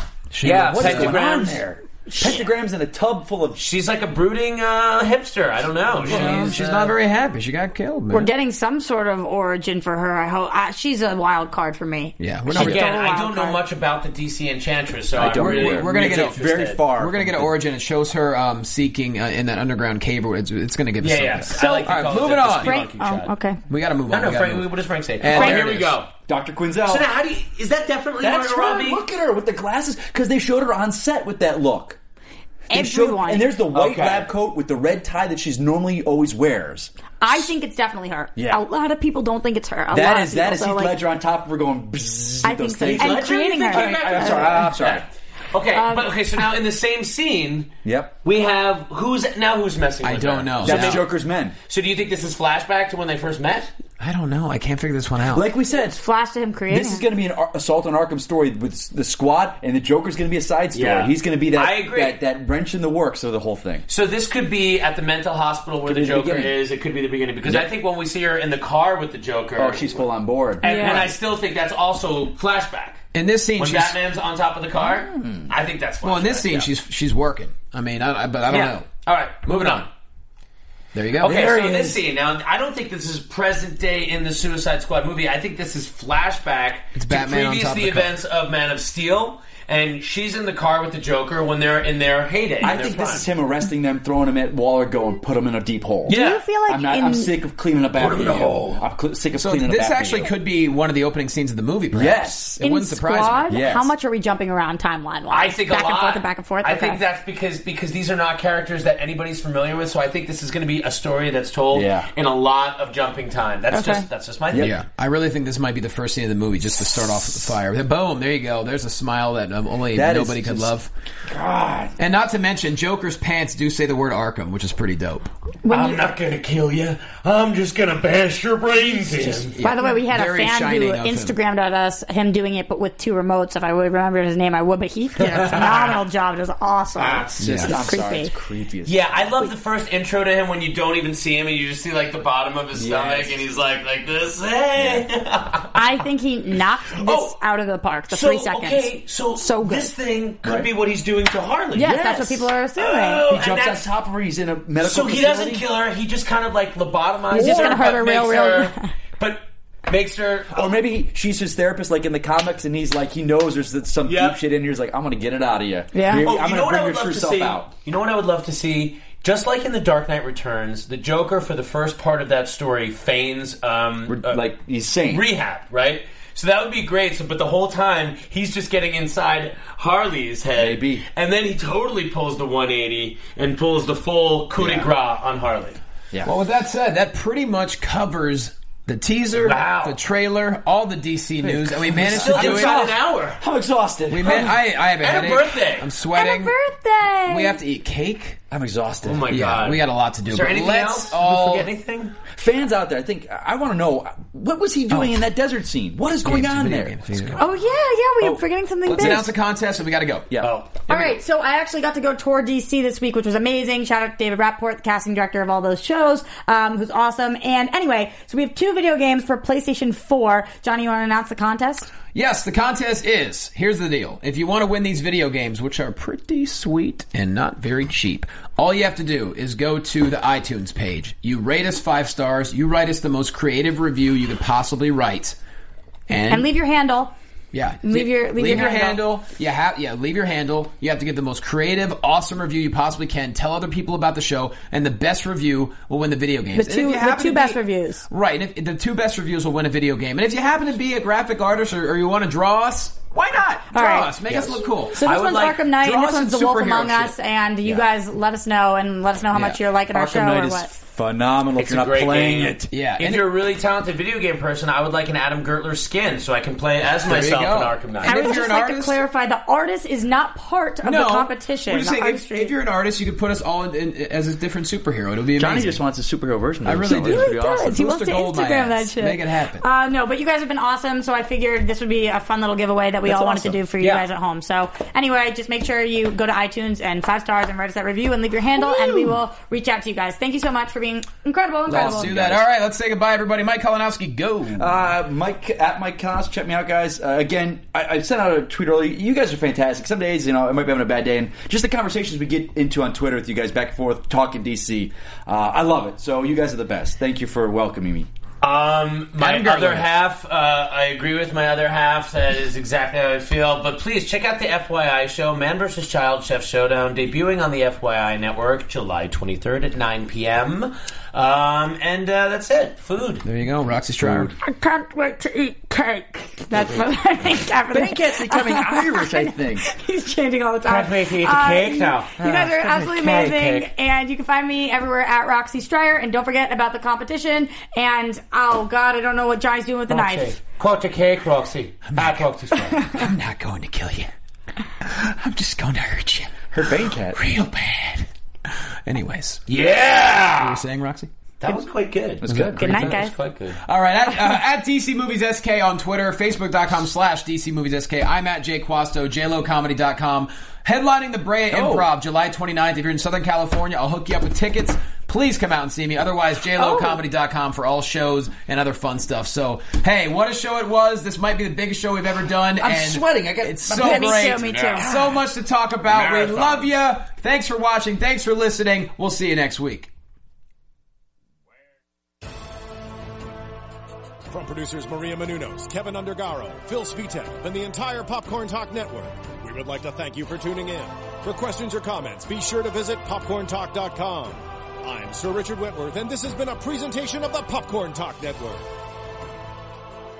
She Yeah, looks, What is uh, going on Pentagrams. there? Pentagrams in a tub full of. She's like a brooding uh, hipster. I don't know. she's, She's, she's uh, not very happy. She got killed. Man. We're getting some sort of origin for her. I hope I, she's a wild card for me. Yeah, we're not She's really- Again, still a I wild don't know card. much about the DC Enchantress, so I I don't am really, either. We're gonna really get it interested. very far. We're gonna get an origin. It shows her um, seeking uh, in that underground cave. Or it's, it's gonna give us Yeah, yeah. something. I like to All right, call it moving the- the on. speed Frank, monkey oh, shot. okay. We got to move No, on. no, We gotta Frank. move. What does Frank say? And oh, there here it we is. go. Dr. Quinzel. So now, how do you? Is that definitely That's Margot her. Robbie? Look at her with the glasses because they showed her on set with that look. They showed- Everyone. and there's the white Okay. lab coat with the red tie that she's normally always wears. I think it's definitely her. Yeah. A lot of people don't think it's her. A lot That of is that people, is so, Heath like, Ledger on top of her going. bzzz I with those think so. things. And Like, creating her. I- I'm sorry. Um, I'm sorry. Okay, but okay. So now in the same scene, Yep. we have who's now who's messing. I with her? don't know. That's No. Joker's men. So do you think this is flashback to when they first met? I don't know. I can't figure this one out. Like we said, Flash to him creating. this is her. going to be an Ar- assault on Arkham story with s- the squad, and the Joker's going to be a side story. Yeah. He's going to be that, I agree. that that wrench in the works of the whole thing. So this could be at the mental hospital where Could the be the Joker beginning. is. It could be the beginning because I think when we see her in the car with the Joker, Oh, she's full on board. and, Yeah. and I still think that's also flashback. in this scene, When she's Batman's on top of the car, I think that's flashback. well. In this scene, she's she's working. I mean, I, I- but I don't yeah. know. All right, moving on. There you go. Okay, There so he this is. scene now, I don't think this is present day in the Suicide Squad movie. I think this is flashback It's to Batman on previous top of the the car. events of Man of Steel, and she's in the car with the Joker when they're in their heyday. in I their think this prime. is him arresting them, throwing them at Waller, going put them in a deep hole. Yeah. Do you feel like I'm not. in, I'm sick of cleaning up after in a you. hole. I'm cl- sick of So cleaning up this after actually you. could be one of the opening scenes of the movie. Perhaps. Yes. it in wouldn't surprise squad, me. Yes. How much are we jumping around timeline wise? I think back a lot. and forth and back and forth. I Okay. think that's because because these are not characters that anybody's familiar with. So I think this is going to be a story that's told Yeah. in a lot of jumping time. That's Okay. just that's just my theory. Yeah, I really think this might be the first scene of the movie, just to start off with the fire. Boom! There you go. There's a smile that um, only That is nobody could just- love. God. And not to mention, Joker's pants do say the word Arkham, which is pretty dope. I'm not going to kill you. I'm just going to bash your brains in. By the way, we had a Very fan who shining of him. Instagrammed at us him doing it, but with two remotes. If I would remember his name, I would. But he did a phenomenal job. It was awesome. That's Just, Yeah. I'm sorry. It's Creepy. creepy. As Yeah, I love the first intro to him when you don't even see him and you just see like the bottom of his stomach and he's like like this. Hey. I think he knocked this Oh. out of the park. The so three seconds. okay, so So good. this thing could Right. be what he's doing to Harley. Yes, that's what people are assuming. Oh, He and jumps on that's- top of her. He's in a medical. So he facility. doesn't kill her. He just kind of like lobotomizes He's just her, gonna hurt but her real, makes real- her- but makes her. Oh, Or maybe he, she's his therapist, like in the comics, and he's like, he knows there's some Yeah. deep shit in here. He's like, I'm gonna get it out of you. Yeah. Maybe Oh, Oh, I'm you know gonna what I bring would your love true to self see. out. You know what I would love to see. Just like in The Dark Knight Returns, the Joker for the first part of that story feigns um, uh, Like he's sane. rehab, right? So that would be great. So, but the whole time he's just getting inside Harley's head, Maybe. and then he totally pulls the 180 and pulls the full coup de grace on Harley. Well, with that said, that pretty much covers the teaser, Wow. the trailer, all the DC news, and we managed to Still do it. inside an hour. I'm exhausted. We man- I, I have a And a headache. birthday. I'm And sweating. a birthday. We have to eat cake. I'm exhausted. Oh my Yeah, god, we got a lot to do. Is there but anything let's else? Did we all forget anything? Fans out there, I think I want to know what was he doing in that desert scene? What is going Games, on video there? games, video games. Oh yeah, yeah. We're Oh, forgetting something let's big. announce a contest and we got to go. Yeah. All right, so I actually got to go tour DC this week, which was amazing. Shout out to David Rapport, the casting director of all those shows, um, who's awesome. And anyway, so we have two video games for PlayStation 4. Johnny, you want to announce the contest? Yes, the contest is. Here's the deal. If you want to win these video games, which are pretty sweet and not very cheap, all you have to do is go to the iTunes page. You rate us five stars. You write us the most creative review you could possibly write. And, And leave your handle. yeah, leave your- leave your handle. handle. You have yeah, leave your handle. You have to give the most creative, awesome review you possibly can. Tell other people about the show, and the best review will win the video games. And The if two- you the happen two to best be- reviews. Right, and if the two best reviews will win a video game. And if you happen to be a graphic artist or, or you want to draw us, why not? Draw All right. us, make us look cool. So this one's Arkham Knight, and this one's The Wolf Among Us, And- and you Yeah. guys let us know, and let us know how much Yeah. you're liking our show Arkham Knight or is what. phenomenal. if It's you're a not great playing game. it, yeah, If and you're a really talented video game person, I would like an Adam Gertler skin so I can play as myself in go. Arkham Knight. And I if would you're just an like to artist- clarify, the artist is not part of the competition. We're just The saying, art if, stream- if you're an artist, you could put us all in, in, as a different superhero. It'll be amazing. Johnny just wants a superhero version. Of I it. really So do. it's He pretty really does. awesome. He Booster wants to gold my Instagram that ass. shit. Make it happen. Uh, no, but you guys have been awesome, so I figured this would be a fun little giveaway that we all wanted to do for you Yeah. guys at home. So anyway, just make sure you go to iTunes and five stars and write us that review and leave your handle, and we will reach out to you guys. Thank you so much for being incredible, incredible. Let's do that. All right, let's say goodbye, everybody. Mike Kalinowski, go. Uh, Mike at Mike Connors, check me out, guys. Uh, again, I, I sent out a tweet earlier. You guys are fantastic. Some days, you know, I might be having a bad day, and just the conversations we get into on Twitter with you guys back and forth, talking DC. Uh, I love it. So you guys are the best. Thank you for welcoming me. Um, my Adam Gertler. other half, uh, I agree with my other half. That is exactly how I feel. But please check out the FYI show, Man vs. Child Chef Showdown, debuting on the FYI network July 23rd at 9 p.m. Um, and uh, that's it. Food. there you go, Roxy Stryer. I can't wait to eat. Kirk. That's what I think happened. Bankhead's becoming Irish, I think. He's changing all the time. Um, Can't wait to eat the cake now. You guys are Ah, absolutely carrot amazing, cake. and you can find me everywhere at Roxy Stryer. And don't forget about the competition. And oh god, I don't know what Johnny's doing with the knife. Cut the cake, Roxy. At Roxy Stryer. I'm not going to kill you. I'm just going to hurt you Her Bankhead. real bad. Anyways, you Yeah! were saying Roxy? That was quite good. It was good. Good night, That guys. was quite good. All right, at, uh, at DC Movies SK on Twitter, Facebook.com slash DC Movies SK. I'm at Jay Quasto, JLoComedy.com. Headlining the Brea Oh. Improv July 29th. If you're in Southern California, I'll hook you up with tickets. Please come out and see me. Otherwise, JLoComedy.com for all shows and other fun stuff. So, hey, what a show it was. This might be the biggest show we've ever done. I'm and sweating. I got- It's I'm so getting- Me great. too. Me too. So much to talk about. We Marathon. love you. Thanks for watching. Thanks for listening. We'll see you next week. From producers Maria Menunos, Kevin Undergaro, Phil Svitek, and the entire Popcorn Talk Network, we would like to thank you for tuning in. For questions or comments, be sure to visit popcorntalk.com. I'm Sir Richard Wentworth, and this has been a presentation of the Popcorn Talk Network.